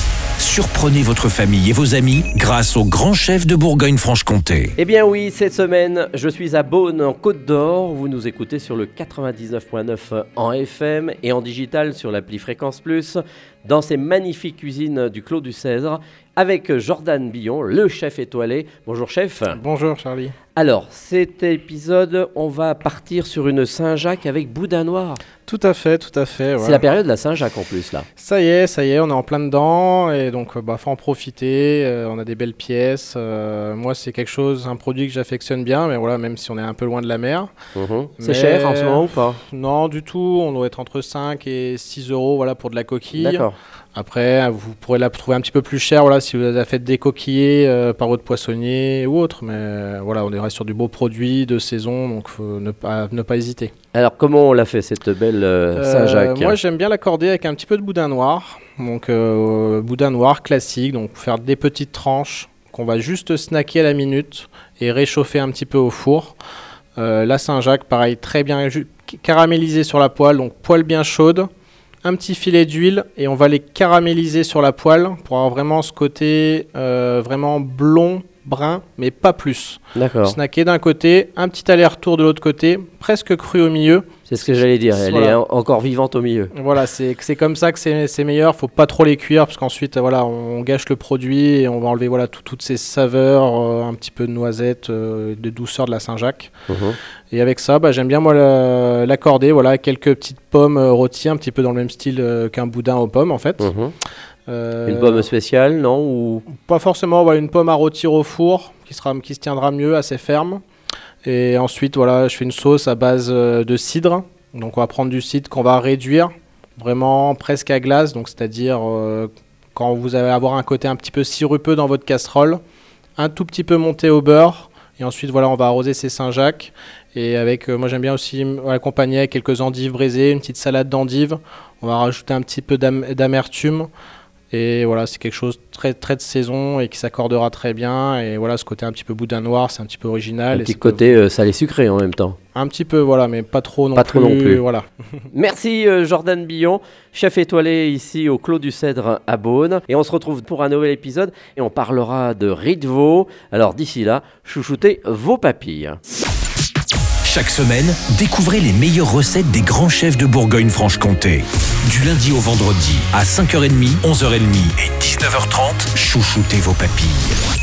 Surprenez votre famille et vos amis grâce au grand chef de Bourgogne-Franche-Comté. Eh bien oui, cette semaine, je suis à Beaune, en Côte d'Or. Vous nous écoutez sur le 99.9 en FM et en digital sur l'appli Fréquence Plus, dans ces magnifiques cuisines du Clos du Cèdre, avec Jordan Billon, le chef étoilé. Bonjour chef. Bonjour Charlie. Alors, cet épisode, on va partir sur une Saint-Jacques avec boudin noir. Tout à fait, tout à fait. C'est la période de la Saint-Jacques en plus là. Ça y est, ça y est, on est en plein dedans et donc bah faut en profiter. euh, on a des belles pièces. euh, moi, c'est quelque chose, un produit que j'affectionne bien, mais voilà, même si on est un peu loin de la mer. Mhm. C'est cher en ce moment ou pas? Non, du tout. On doit être entre 5 et 6 euros, voilà, pour de la coquille. D'accord. Après, vous pourrez la trouver un petit peu plus cher, voilà, si vous avez fait des coquillés euh, par votre poissonnier ou autre. Mais euh, voilà, on est resté sur du beau produit de saison, donc faut ne pas, ne pas hésiter. Alors, comment on l'a fait cette belle euh, Euh, Saint-Jacques Moi, j'aime bien l'accorder avec un petit peu de boudin noir. Donc, boudin noir classique. Donc, faire des petites tranches qu'on va juste snacker à la minute et réchauffer un petit peu au four. La Saint-Jacques, pareil, très bien ju- caramélisé sur la poêle. Donc, poêle bien chaude. Un petit filet d'huile et on va les caraméliser sur la poêle pour avoir vraiment ce côté euh, vraiment blond, brun, mais pas plus. D'accord. Snacker d'un côté, un petit aller-retour de l'autre côté, presque cru au milieu. C'est ce que j'allais dire. Elle Voilà. est en- encore vivante au milieu. Voilà, c'est comme ça que c'est meilleur. Faut pas trop les cuire parce qu'ensuite, voilà, on gâche le produit et on va enlever voilà tout- toutes ces saveurs, euh, un petit peu de noisette, euh, de douceur de la Saint-Jacques. Mhm. Et avec ça, bah, j'aime bien moi la- l'accorder. Voilà, quelques petites pommes euh, rôties, un petit peu dans le même style euh, qu'un boudin aux pommes en fait. Mhm. Euh, Une pomme spéciale, non ou... Pas forcément. Voilà, une pomme à rôtir au four qui sera qui se tiendra mieux, assez ferme. Et ensuite, voilà, je fais une sauce à base euh, de cidre. Donc, on va prendre du cidre qu'on va réduire vraiment presque à glace. Donc, c'est-à-dire euh, quand vous allez avoir un côté un petit peu sirupeux dans votre casserole, un tout petit peu monté au beurre. Et ensuite, voilà, on va arroser ces Saint-Jacques. Et avec, euh, moi, j'aime bien aussi accompagner avec quelques endives braisées, une petite salade d'endives. On va rajouter un petit peu d'am- d'amertume. Et voilà, c'est quelque chose très, très de saison et qui s'accordera très bien. Et voilà, ce côté un petit peu boudin noir, c'est un petit peu original. Un et petit côté euh, salé-sucré en même temps. Un petit peu, voilà, mais pas trop non Pas plus. trop non plus. Voilà. Merci euh, Jordan Billon, chef étoilé ici au Clos du Cèdre à Beaune. Et on se retrouve pour un nouvel épisode et on parlera de veau. Alors d'ici là, chouchoutez vos papilles. Chaque semaine, découvrez les meilleures recettes des grands chefs de Bourgogne-Franche-Comté. Du lundi au vendredi à 5h30, 11h30 et 19h30, chouchoutez vos papilles.